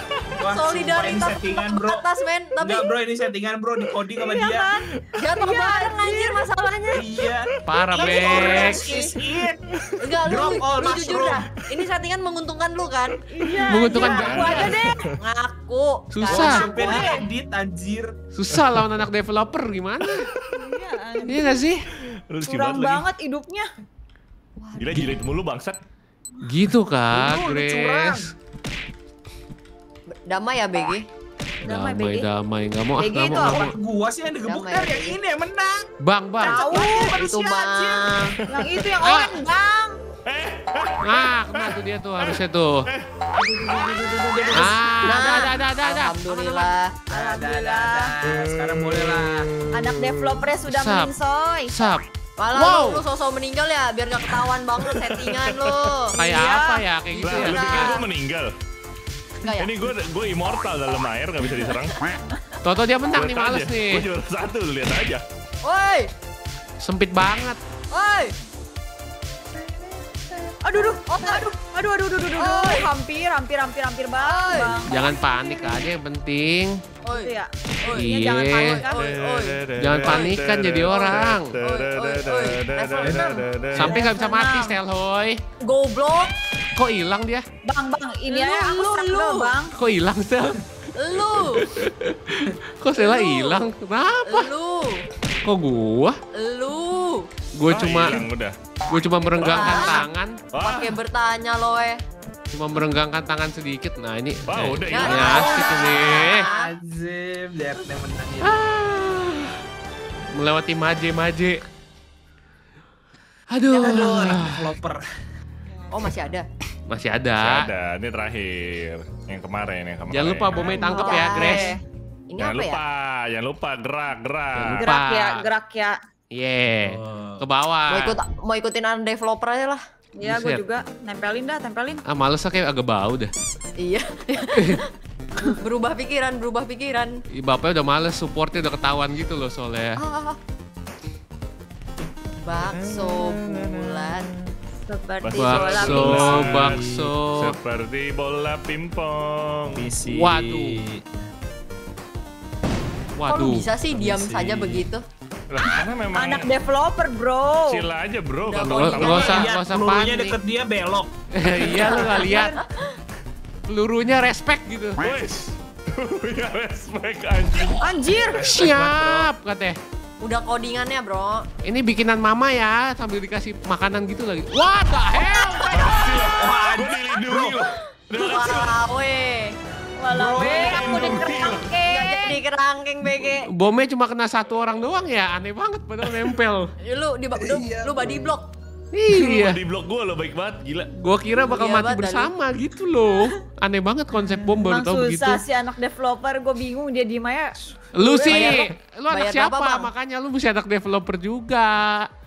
Wah, Solidaritas settingan, bro. atas men, tapi Enggak, bro, ini settingan, bro. Di coding sama Iya dia. kan? jatuh bareng anjir masalahnya. Iya. parah it. Enggak lu, Drop all lu jujur dah. Ini settingan menguntungkan lu kan? Iya. Menguntungkan iya, banget. Aku aja deh. Ngaku. Susah. Edit, anjir. Susah lawan anak developer gimana? Iya. Iya nggak sih? Lagi. banget hidupnya. Gila jilid mulu bangsat. Gitu kan, curang. Grace. Damai ya BG. Damai, Damai, BG. damai. Nggak mau, ah, itu mau, apa? mau. Gua sih yang digebuk. Der, yang ini yang menang. Bang, bang. Tahu. Itu mah. Yang itu yang Ah. oranye, Bang. Nah, kena tuh dia tuh harusnya tuh. Ah, ada, ada, ada, ada, ada. Alhamdulillah. Ada. Sekarang boleh lah. Anak developernya sudah Sap. meninsoy. Sap. Malah Wow. lu, lu sosok meninggal ya biar gak ketahuan banget settingan lu. Kayak Iya. apa ya? Kayak gitu ya. lu pikir gue meninggal? Enggak ya? Ini gue gue immortal dalam air nggak bisa diserang. Toto dia menang nih, Lihat males aja. nih. Gue juara satu, lu lihat aja. Woi, Sempit banget. woi. Aduh, aduh, oh, aduh, aduh, aduh, aduh, aduh, aduh, aduh. Oi. hampir, hampir, hampir, hampir banget, Oi. bang. Jangan panik aja yang penting. Itu Woi. ya. Oi. Iya, jangan Iya. panik kan. Jangan panik kan jadi orang. Sampai nggak bisa mati. Stelhoy. Goblok. Kok hilang dia? Bang, bang, ini Lu, aja aku struggle, lu. bang. Kok hilang, Stel? Lu. Kok Stella hilang? Kenapa? Lu. Kok gua? Lu. Gue Ah, cuma udah. Gue cuma merenggangkan Ah. tangan. Wah, Pakai bertanya lo eh. Cuma merenggangkan tangan sedikit. Nah ini. Wah, eh, udah ini ini. asik ini. Azim, lihat yang menang ini. Ah, melewati maje-maje. Aduh, Aduh, developer. Oh masih ada. masih Masih ada. ada, ini terakhir. Yang kemarin, yang kemarin. Jangan lupa bomnya tangkep ya. Grace. Ini Jangan apa lupa, ya? jangan lupa gerak, gerak. Jangan lupa. Gerak ya, gerak ya. Yeah, Oh. ke bawah. Mau ikut mau ikutin anak developer aja lah. Ya, gue juga. Nempelin dah, tempelin. Ah males lah kayak agak bau dah. Iya. berubah pikiran, berubah pikiran. Bapaknya udah males, supportnya udah ketahuan gitu loh soalnya. Ah. Bakso bulat. Seperti Bakso. bola Bakso. pingpong. bakso. Seperti bola pimpong. Misi. Waduh. Kok lu Waduh. bisa sih diam saja begitu? Lah, karena memang Anak developer, bro. chill aja bro. Udah, Kalau Boy. Nggak nggak usah, Lihat, nggak usah pelurunya panik. deket dia belok. iya lu nggak lihat. Pelurunya respect gitu. Wes. Ya respect anjing. Anjir. Siap katanya. Udah codingannya, Bro. Ini bikinan mama ya sambil dikasih makanan gitu lagi. What the hell? Gue dilindungi loh. Kasih. Walawe. Walau aku Nggak jadi kerangkeng BG. Bomnya cuma kena satu orang doang ya, aneh banget padahal nempel. Lu di lu, lu body block. iya. Di blok gue lo baik banget, gila. Gua kira bakal Iya mati banget, bersama gitu loh. Aneh banget konsep bom baru Emang tahu begitu. susah sih anak developer, gue bingung dia di ya. Lu sih, Bayar- lu anak bayar siapa? Bang? Makanya lu mesti anak developer juga.